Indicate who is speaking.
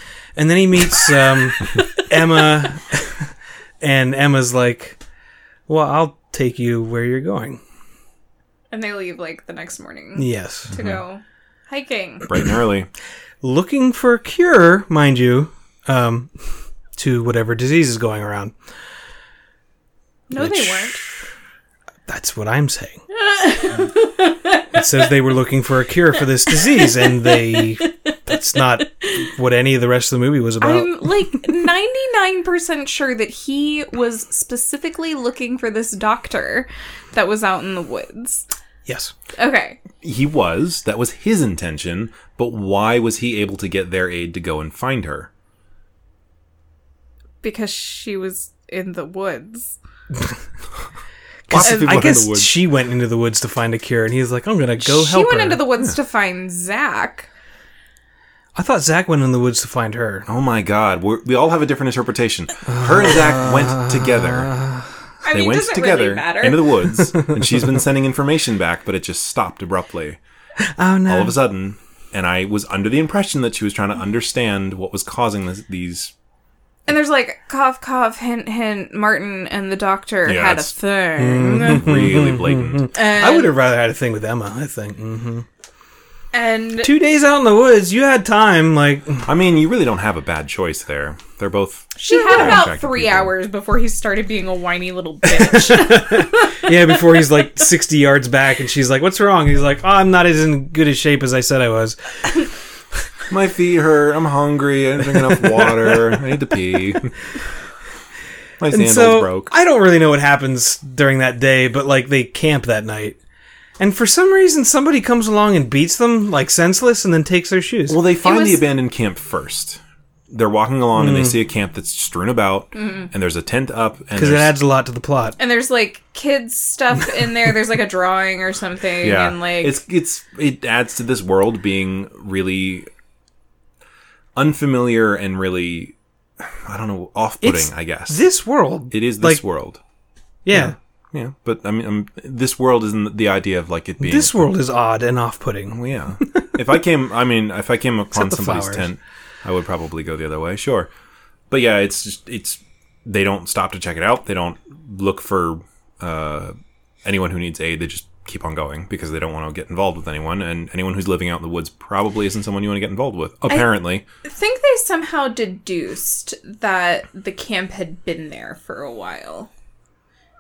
Speaker 1: And then he meets um, Emma, and Emma's like, Well, I'll take you where you're going.
Speaker 2: and they leave like the next morning
Speaker 1: Yes.
Speaker 2: to go hiking.
Speaker 3: Bright and early.
Speaker 1: looking for a cure, mind you, um, to whatever disease is going around.
Speaker 2: No, they weren't.
Speaker 1: That's what I'm saying. it says they were looking for a cure for this disease, and they. That's not what any of the rest of the movie was about.
Speaker 2: I'm like 99% sure that he was specifically looking for this doctor that was out in the woods.
Speaker 1: yes.
Speaker 2: Okay.
Speaker 3: He was. That was his intention. But why was he able to get their aid to go and find her?
Speaker 2: Because she was in the woods.
Speaker 3: Lots of people
Speaker 1: I
Speaker 3: are in
Speaker 1: guess
Speaker 3: the woods.
Speaker 1: she went into the woods to find a cure, and he's like, I'm going to go
Speaker 2: she
Speaker 1: help
Speaker 2: went
Speaker 1: her.
Speaker 2: into the woods to find Zach.
Speaker 1: I thought Zach went in the woods to find her.
Speaker 3: Oh my God! We're, we all have a different interpretation. Her and Zach went together.
Speaker 2: I
Speaker 3: They
Speaker 2: mean, it
Speaker 3: went
Speaker 2: doesn't
Speaker 3: together
Speaker 2: really matter.
Speaker 3: into the woods, and she's been sending information back, but it just stopped abruptly.
Speaker 1: Oh, no.
Speaker 3: all of a sudden, and I was under the impression that she was trying to understand what was causing this, these.
Speaker 2: and there's like cough, cough, hint, hint. Martin and the doctor
Speaker 3: Yeah,
Speaker 2: had a
Speaker 3: it's-
Speaker 2: thing.
Speaker 1: Mm-hmm.
Speaker 3: Really blatant.
Speaker 2: And,
Speaker 1: I would have rather had a thing with Emma, I think. hmm
Speaker 2: and
Speaker 1: Two days out in the woods, you had time. Like,
Speaker 3: I mean, you really don't have a bad choice there. They're both.
Speaker 2: she had about
Speaker 3: attractive
Speaker 2: three
Speaker 3: people.
Speaker 2: hours before he started being a whiny little bitch.
Speaker 1: Yeah, before he's like 60 yards back and she's like, What's wrong? He's like, Oh, I'm not as in good a shape as I said I was.
Speaker 3: My feet hurt. I'm hungry. I didn't drink enough water. I need to pee. My
Speaker 1: And
Speaker 3: sandals
Speaker 1: so
Speaker 3: broke.
Speaker 1: I don't really know what happens during that day, but like they camp that night. And for some reason, somebody comes along and beats them like senseless and then takes their shoes.
Speaker 3: Well, they find the
Speaker 2: was-
Speaker 3: abandoned camp first. They're walking along
Speaker 1: Mm.
Speaker 3: and they see a camp that's strewn about,
Speaker 2: Mm-hmm.
Speaker 3: and there's a tent up. and
Speaker 1: because it
Speaker 3: there's-
Speaker 1: adds a lot to the plot.
Speaker 2: and there's like kids stuff in there. There's like a drawing or something.
Speaker 3: yeah,
Speaker 2: And like.
Speaker 3: it's it's it adds to this world being really unfamiliar and really I don't know off-putting.
Speaker 1: It's
Speaker 3: I guess
Speaker 1: This world.
Speaker 3: it is this
Speaker 1: like,
Speaker 3: world.
Speaker 1: Yeah.
Speaker 3: Yeah, but I mean, um this world isn't the idea of like it being
Speaker 1: This world is odd and off putting.
Speaker 3: Well, yeah, if I came, I mean, if I came upon
Speaker 1: Except the
Speaker 3: somebody's
Speaker 1: flowers.
Speaker 3: tent, I would probably go the other way. Sure, but yeah, it's just it's they don't stop to check it out. They don't look for uh, anyone who needs aid. They just keep on going because they don't want to get involved with anyone. And anyone who's living out in the woods probably isn't someone you want to get involved with. Apparently,
Speaker 2: think they somehow deduced that the camp had been there for a while.